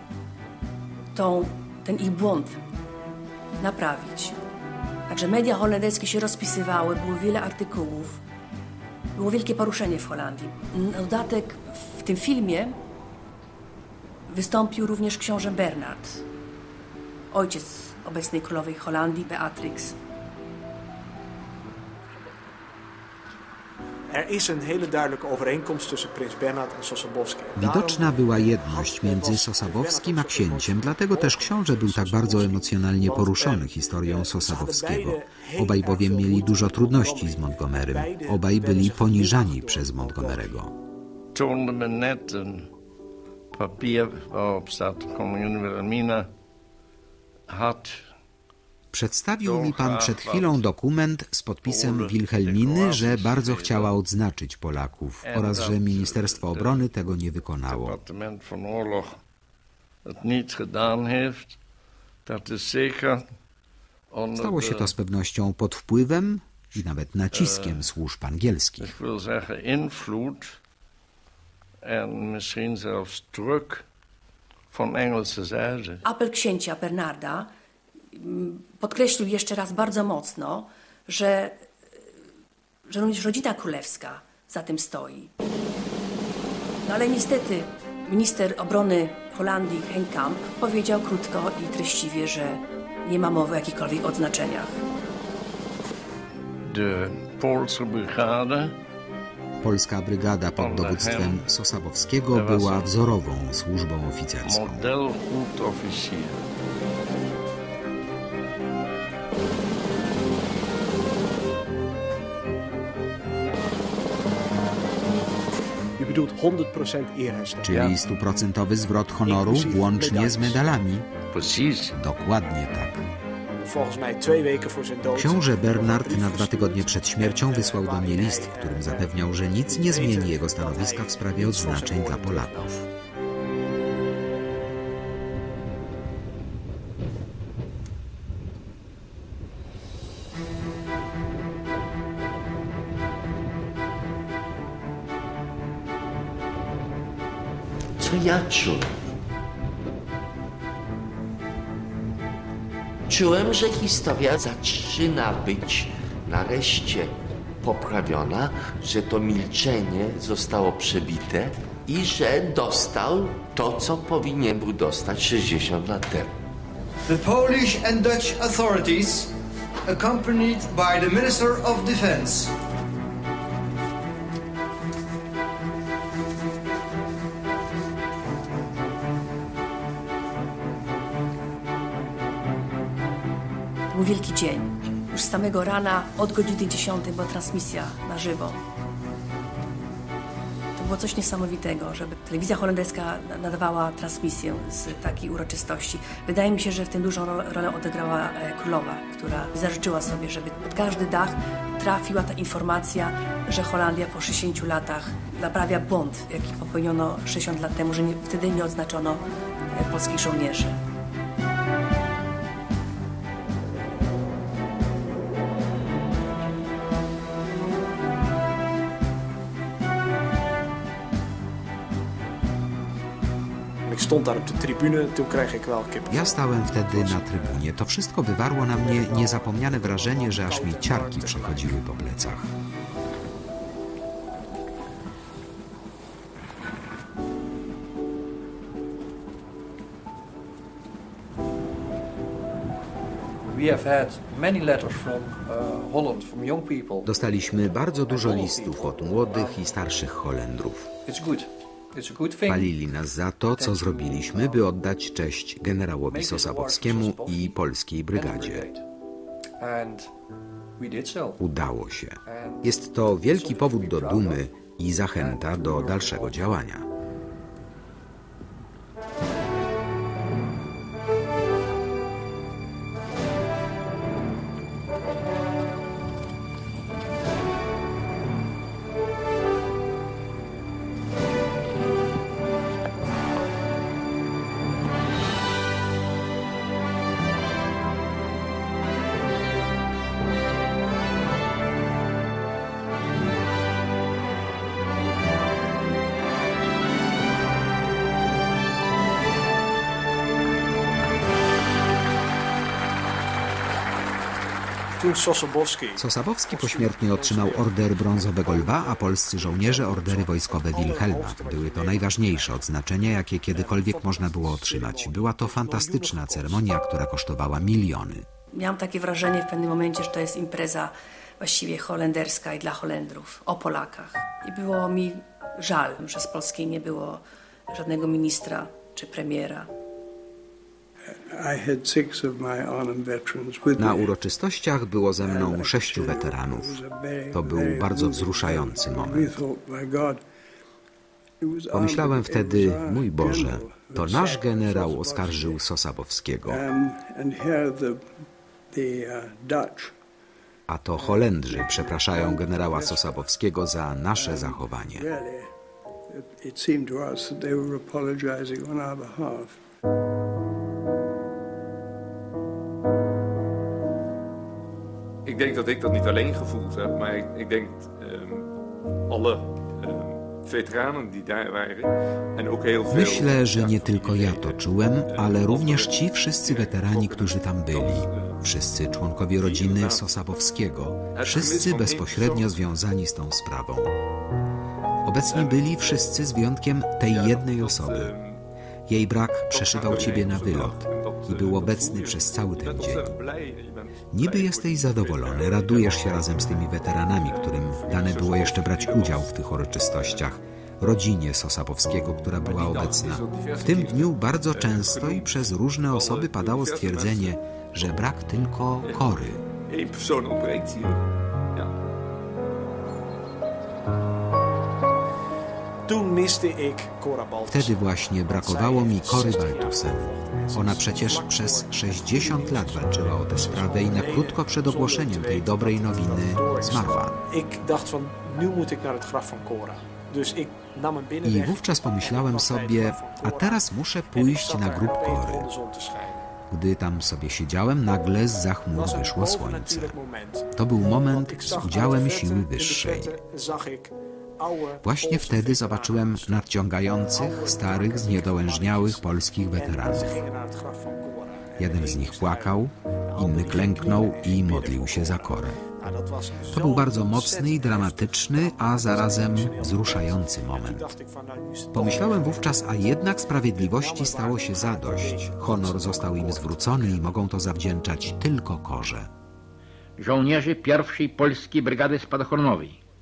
tą, ten ich błąd naprawić. Także media holenderskie się rozpisywały, było wiele artykułów. Było wielkie poruszenie w Holandii. Dodatek w tym filmie wystąpił również książę Bernard, ojciec obecnej królowej Holandii, Beatrix. Er is een hele duidelijke overeenkomst tussen prins Bernhard en Sosabowski. Widoczna była jedność między Sosabowskim a księciem, dlatego też książę był tak bardzo emocjonalnie poruszony historią Sosabowskiego. Obaj bowiem mieli dużo trudności z Montgomerym. Obaj byli poniżani przez een papier waarop staat koningin Wilhelmina had Przedstawił mi pan przed chwilą dokument z podpisem Wilhelminy, że bardzo chciała odznaczyć Polaków oraz że Ministerstwo Obrony tego nie wykonało. Stało się to z pewnością pod wpływem i nawet naciskiem służb angielskich. Apel księcia Bernarda podkreślił jeszcze raz bardzo mocno, że, że również rodzina królewska za tym stoi. No ale niestety minister obrony Holandii Henk Kamp powiedział krótko i treściwie, że nie ma mowy o jakichkolwiek odznaczeniach. De Poolse brigade Polska brygada pod dowództwem Sosabowskiego była wzorową służbą oficerską. Bedoelt 100% eerherstel. Czyli stuprocentowy zwrot honoru włącznie z medalami. Precies. Dokładnie tak. Książę Bernard na dwa tygodnie przed śmiercią wysłał do mnie list, w którym zapewniał, że nic nie zmieni jego stanowiska w sprawie odznaczeń dla Polaków. Czułem? Czułem, że historia zaczyna być nareszcie poprawiona, że to milczenie zostało przebite i że dostał to, co powinien był dostać 60 lat temu. The Polish and Dutch authorities, accompanied by the Minister of Defense, był wielki dzień. Już samego rana, od godziny 10 była transmisja na żywo. To było coś niesamowitego, żeby telewizja holenderska na- nadawała transmisję z takiej uroczystości. Wydaje mi się, że w tym dużą ro- rolę odegrała e, królowa, która zażyczyła sobie, żeby pod każdy dach trafiła ta informacja, że Holandia po 60 latach naprawia błąd, jaki popełniono 60 lat temu, że nie, wtedy nie odznaczono e, polskich żołnierzy. Stond daar op de tribune, toen kreeg ik wel kippen. Ja stałem wtedy na trybunie. To wszystko wywarło na mnie niezapomniane wrażenie, że aż mi ciarki przechodziły po plecach. Uh. Dostaliśmy bardzo dużo listów od młodych i starszych Holendrów. It's good. Chwalili nas za to, co zrobiliśmy, by oddać cześć generałowi Sosabowskiemu i polskiej brygadzie. Udało się. Jest to wielki powód do dumy i zachęta do dalszego działania. Sosabowski pośmiertnie otrzymał Order Brązowego Lwa, a polscy żołnierze ordery wojskowe Wilhelma. Były to najważniejsze odznaczenia, jakie kiedykolwiek można było otrzymać. Była to fantastyczna ceremonia, która kosztowała miliony. Miałam takie wrażenie w pewnym momencie, że to jest impreza właściwie holenderska i dla Holendrów, o Polakach. I było mi żal, że z Polski nie było żadnego ministra czy premiera. Na uroczystościach było ze mną sześciu weteranów. To był bardzo wzruszający moment. Pomyślałem wtedy, mój Boże, to nasz generał oskarżył Sosabowskiego, Um, uh, a to Holendrzy przepraszają generała Sosabowskiego za nasze zachowanie. really, it, it seemed to us that they were apologizing on our behalf. Ik denk dat ik dat niet alleen gevoeld heb, maar ik, ik denk ehm, alle ehm, veteranen die daar waren en ook heel veel... Myślę, że nie tylko ja to czułem, ale również ci wszyscy weterani, którzy tam byli. Wszyscy członkowie rodziny Sosabowskiego. Wszyscy bezpośrednio związani z tą sprawą. Obecni byli wszyscy z wyjątkiem tej jednej osoby. Jej brak przeszywał ciebie na wylot i był obecny przez cały ten dzień. Niby jesteś zadowolony, radujesz się razem z tymi weteranami, którym dane było jeszcze brać udział w tych uroczystościach, rodzinie Sosabowskiego, która była obecna. W tym dniu bardzo często i przez różne osoby padało stwierdzenie, że brak tylko kory. Wtedy właśnie brakowało mi Kory Baltusen. Ona przecież przez 60 lat walczyła o tę sprawę i na krótko przed ogłoszeniem tej dobrej nowiny zmarła. I wówczas pomyślałem sobie, a teraz muszę pójść na grób Kory. Gdy tam sobie siedziałem, nagle z za chmur wyszło słońce. To był moment z udziałem siły wyższej. Właśnie wtedy zobaczyłem nadciągających, starych, zniedołężniałych polskich weteranów. Jeden z nich płakał, inny klęknął i modlił się za korę. To był bardzo mocny i dramatyczny, a zarazem wzruszający moment. Pomyślałem wówczas, a jednak sprawiedliwości stało się zadość. Honor został im zwrócony i mogą to zawdzięczać tylko korze. Żołnierze pierwszej Polskiej Brygady Spadochronowej,